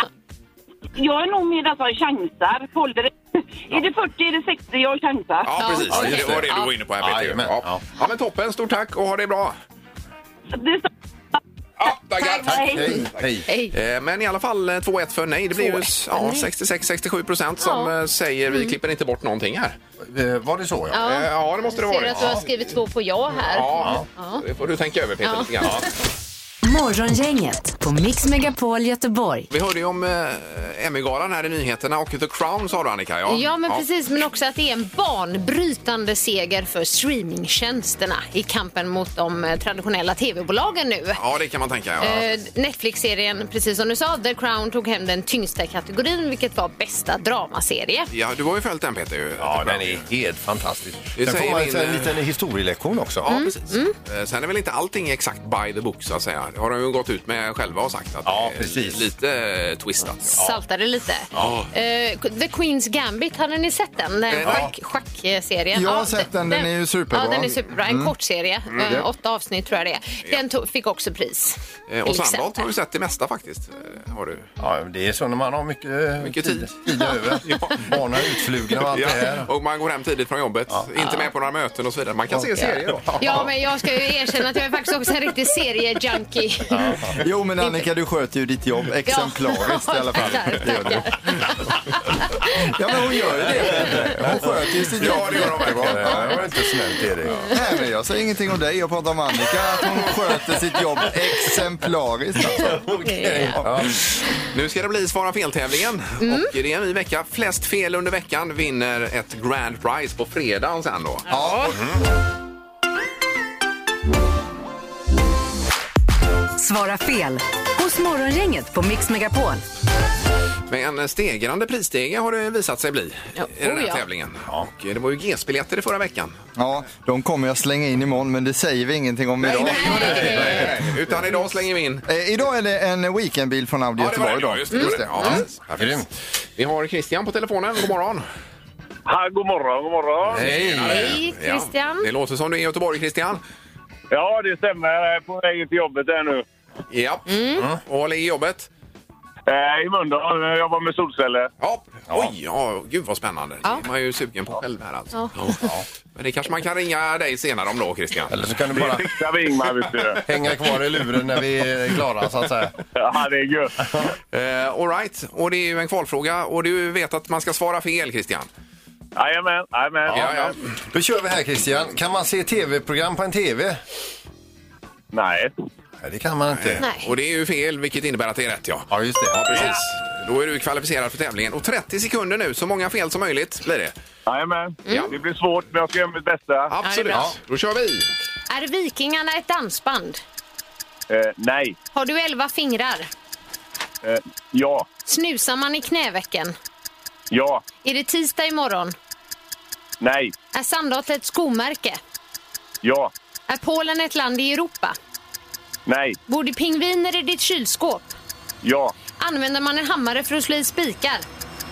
Jag är nog mer den som chansar. Håller det. Är det 40, är det 60, jag chansar. Ja, Ja, precis. ja, det just var det. det du var inne på här, Ja, Peter. jajamän. Ja. Ja. ja, men toppen. Stort tack och ha det bra. Det är så- Ja, tackar. Hej. Hej, hej. Hej. Eh, Men i alla fall eh, 2-1 för nej. Det blir ju 2-1 för ja, nej. 66-67 procent som Ja. Mm. eh, säger vi klipper inte bort någonting här. Eh, Var det så? Ja. Ja. Eh, Ja, det måste det Jag ser vara. att du har skrivit två på ja här. Ja, det får du tänka över Peter Ja. lite grann. Morgongänget på Mix Megapol Göteborg. Vi hörde ju om eh, Emmygalan här i nyheterna och The Crown sa du Annika. Ja, Ja, men precis. Men också att det är en banbrytande seger för streamingtjänsterna i kampen mot de eh, traditionella tv-bolagen nu. Ja, det kan man tänka. Ja. Eh, Netflix-serien, precis som du sa, The Crown tog hem den tyngsta kategorin, vilket var bästa dramaserie. ja, du har ju följt den Peter. ju. Ja, den är helt fantastisk. Det Sen får säger man min, en eh, liten historielektion också. Ja, Mm, precis. Eh, Sen är väl inte allting exakt by the book så att säga. Det har de ju gått ut med själva och sagt att Ja, det är precis. lite eh, twistat. Saltade lite. Ja. Eh, The Queen's Gambit, hade ni sett den? Den Ja. schack, schackserien. Jag har sett den, den är ju superbra. Ja, den är superbra. En kortserie, eh, åtta avsnitt tror jag det är. Den tog, fick också pris. Eh, till Och Sandholt exempel. har ju sett det mesta faktiskt. eh, Har du. Ja, det är så när man har mycket, eh, Mycket tid. tid över. Barnen är utflugna och allt det här. Och man går hem tidigt från jobbet, inte med på några möten och så vidare. Man kan se serier då. Ja, men jag ska ju erkänna att jag är faktiskt också en riktig seriejunkie. Jo men Annika du sköter ju ditt jobb exemplariskt i alla fall. Tackar, Det gör du. Ja men hon gör ju det. Hon sköter ju sitt Ja, jobb. det gör de Ja, verkligen. det var inte snällt Erik. Nej men jag säger ingenting om dig, jag pratar om Annika. Att hon sköter sitt jobb exemplariskt alltså. Okej. Ja. Nu ska det bli Svara fel-tävlingen. Mm. Och det är en ny vecka. Flest fel under veckan vinner ett grand prize på fredagen sen då. Ja, Svara fel hos Morgongänget på Mix Megapol. Men en stegrande prisstege har det visat sig bli Ja, i den här oh ja. tävlingen. Och eh, det var ju GS-biljetter i förra veckan. ja, de kommer jag slänga in imorgon men det säger vi ingenting om idag. Utan idag slänger vi in... Eh, idag är det en weekendbil från Audi Ja, det var Göteborg. det. idag. Ja, just det. Mm. det var det. Ja, precis. Grymt. Vi har Christian på telefonen. God morgon. Ha, god morgon, god morgon. Hej, Ja, Christian. det låter som du är i Göteborg, Christian. Ja, det stämmer. Jag är på väg till jobbet här nu. Ja. Och håller i jobbet. Eh, I Mölndal. Jag jobbar med solceller. Ja. Oj, ja, gud vad spännande. Det är man ju sugen på själv här alltså. Ja. Men det kanske man kan ringa dig senare om då, Christian. Eller så kan du Det bara fixar vi, Ingmar, vet du. hänga kvar i luren när vi är klara så att säga. Ja, det är gött. Eh, all right. och det är ju en kvalfråga och du vet att man ska svara fel, Christian. Jajamän, jajamän. Ja, ja. Då kör vi här Christian. Kan man se tv-program på en tv? Nej. Nej, det kan man inte. Nej. Och det är ju fel, vilket innebär att det är rätt, ja. Ja, just det. Ja, precis. Då är du kvalificerad för tävlingen. Och 30 sekunder nu, så många fel som möjligt blir det. Jajamän. Det blir svårt, men jag ska göra mitt bästa. Absolut. Ja, Då kör vi. Är Vikingarna ett dansband? Eh, nej. Har du elva fingrar? Eh, ja. Snusar man i knävecken? Ja. Är det tisdag imorgon? Nej. Är Sandholt ett skomärke? Ja. Är Polen ett land i Europa? Nej. Bor det pingviner i ditt kylskåp? Ja. Använder man en hammare för att slå i spikar?